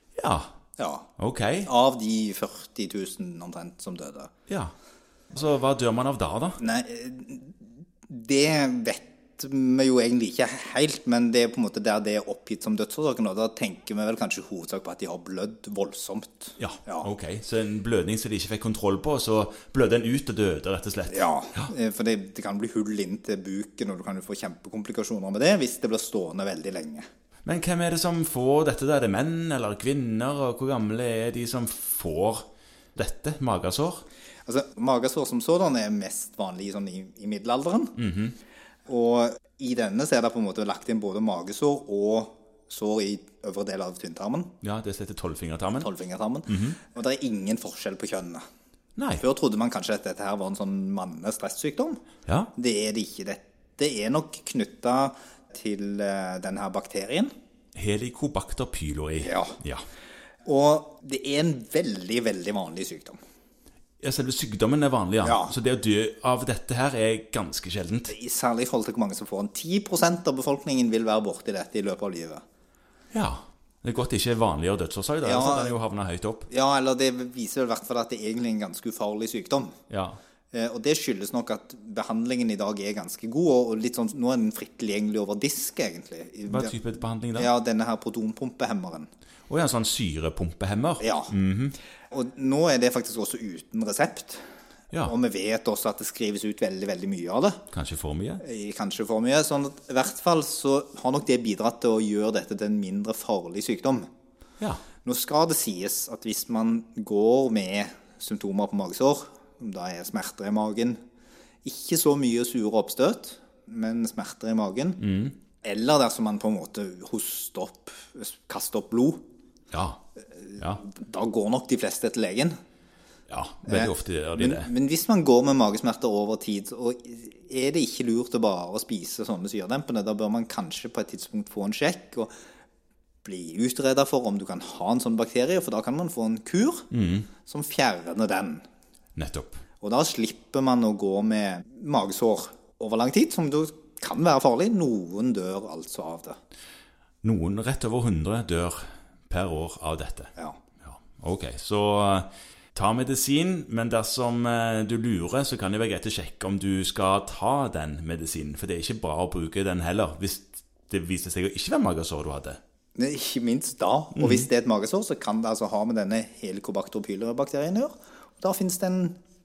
Ja, Ja. ok. Av de 40 000 omtrent som døde. Ja. Så hva dør man av da, da? Nei, det vet vi jo egentlig ikke helt, men det er på en måte der det er oppgitt som dødsårsaken. Og da tenker vi vel kanskje i hovedsak på at de har blødd voldsomt. Ja, Ja. ok. Så en blødning som de ikke fikk kontroll på, så blødde en ut og døde, rett og slett. Ja, eh, for det, det kan bli hull inn til buken, og du kan jo få kjempekomplikasjoner med det hvis det blir stående veldig lenge. Men hvem er det som får dette? da? Er det menn eller kvinner? Og hvor gamle er de som får dette? Magesår? Altså, Magesår som sådan er mest vanlig sånn, i, i middelalderen. Og i denne så er det på en måte lagt inn både magesår og sår i øvre del av tynntarmen. Ja, det som heter tolvfingertarmen? Tolvfingertarmen. Og det er ingen forskjell på kjønnene. Nei. Før trodde man kanskje at dette her var en sånn mannestresssykdom. Ja. Det er det ikke. Det, det er nok knytta til eh, den her bakterien. Helicobacter pylori. Ja. ja. Og det er en veldig, veldig vanlig sykdom. Ja, Selve sykdommen er vanlig, ja. Ja. Så det å dø av dette her er ganske sjeldent. I- Særlig i forhold til hvor mange som får den. 10 av befolkningen vil være borti dette i løpet av livet. Ja. Det er godt det ikke er vanligere dødsårsak. da, Ja. ellers hadde den jo havnet høyt opp. Ja, eller det viser vel i hvert fall at det er egentlig en ganske ufarlig sykdom. Ja. Eh, Og det skyldes nok at behandlingen i dag er ganske god, og- og litt sånn, nå er den fritt tilgjengelig over disk, egentlig. I- Hva type behandling da? Å ja. Ja, denne her protonpumpehemmeren. en sånn syrepumpehemmer? Ja. Mhm. Og nå er det faktisk også uten resept. Ja. Og vi vet også at det skrives ut veldig, veldig mye av det. Kanskje for mye? Eh, Kanskje for mye. Sånn at i hvert fall så har nok det bidratt til å gjøre dette til en mindre farlig sykdom. Ja. Nå skal det sies at hvis man går med symptomer på magesår, om det er smerter i magen, ikke så mye sure oppstøt, men smerter i magen, eller dersom man på en måte hoster opp, kaster opp blod, Ja. Ja. da går nok de fleste til legen. ja. Veldig ofte gjør de Eh, Men, det. men hvis man går med magesmerter over tid, og er det ikke lurt å bare spise sånne syredempende, da bør man kanskje på et tidspunkt få en sjekk og bli utreda for om du kan ha en sånn bakterie, for da kan man få en kur som fjerner den. Nettopp. Og da slipper man å gå med magesår over lang tid, som da kan være farlig. Noen dør altså av det. Noen rett over 100 dør per år av dette. Ja. Ja, ok. Så eh, ta medisin, men dersom eh, du lurer, så kan det være greit å sjekke om du skal ta den medisinen. For det er ikke bra å bruke den heller, hvis det viser seg å ikke være magesår du hadde. Men ikke minst da. Og hvis det er et magesår, så kan det altså ha med denne helicobacter pylori-bakterien å gjøre. Og da finnes det en